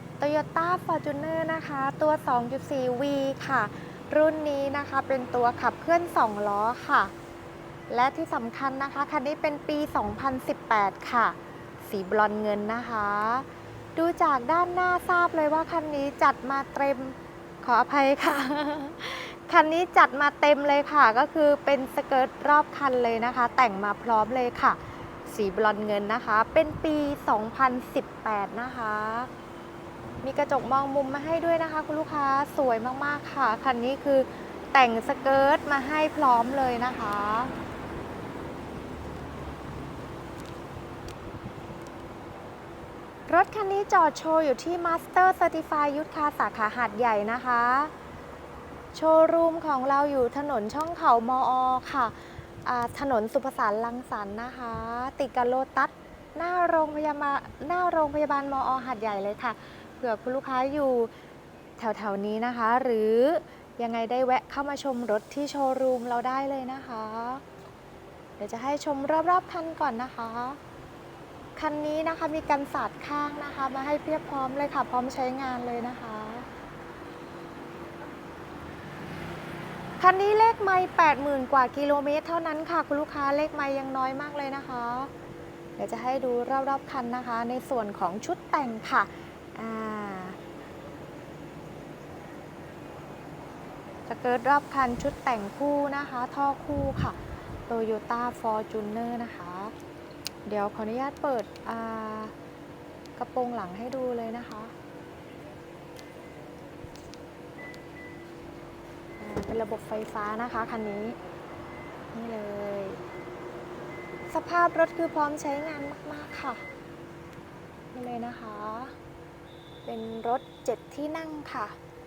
Toyota Fortuner นะคะ ตัว 2.4V ค่ะ รุ่นนี้นะคะเป็นตัวขับเคลื่อน 2 ล้อค่ะ และที่สำคัญนะคะ คันนี้เป็นปี 2018 ค่ะ สีบลอนเงินนะคะ ดูจากด้านหน้าทราบเลยว่าคันนี้จัดมาเต็ม ขออภัยค่ะ คันนี้จัดมาเต็มเลยค่ะ ก็คือเป็นสเกิร์ตรอบคันเลยนะคะ แต่งมาพร้อมเลยค่ะ สีบลอนเงินนะคะ เป็นปี 2018 นะคะ มีกระจกมองมุมมาให้ด้วยนะคะ คุณลูกค้าสวยมากๆค่ะ คันนี้คือแต่งสเกิร์ตมาให้พร้อมเลยนะคะ รถคันนี้จอดโชว์อยู่ที่ Master Certified ยุทธคาสาขาหาดใหญ่นะคะ โชว์รูมของเราอยู่ถนนช่องเขามออค่ะ ถนนสุภสารลังสรรค์นะคะ ติดกับโลตัสหน้าโรงพยาบาลหน้าโรงพยาบาลมอหาดใหญ่เลยค่ะเผื่อคุณลูกค้าอยู่แถวๆนี้นะคะ หรือยังไงได้แวะเข้ามาชมรถที่โชว์รูมเราได้เลยนะคะ เดี๋ยวจะให้ชมรอบๆคันก่อนนะคะ คันนี้นะคะมีกันสาดข้างนะคะ มาให้เพียบพร้อมเลยค่ะ พร้อมใช้งานเลยนะคะ คันนี้เลขไม่80,000 กว่ากิโลเมตรเท่านั้นค่ะ คุณลูกค้าเลขไม่ยังน้อยมากเลยนะคะ เดี๋ยวจะให้ดูรอบๆคันนะคะ ในส่วนของชุดแต่งค่ะอ่าสเกิร์ตรอบคันชุดแต่งคู่นะคะ ท่อคู่ค่ะ Toyota Fortuner นะคะ เดี๋ยวขออนุญาตเปิดอ่ากระโปรงหลังให้ดูเลยนะคะ เป็นระบบไฟฟ้านะคะคันนี้ นี่เลย สภาพรถคือพร้อมใช้งานมาก ๆ ค่ะ นี่เลยนะคะ เป็นรถ7ที่นั่งค่ะ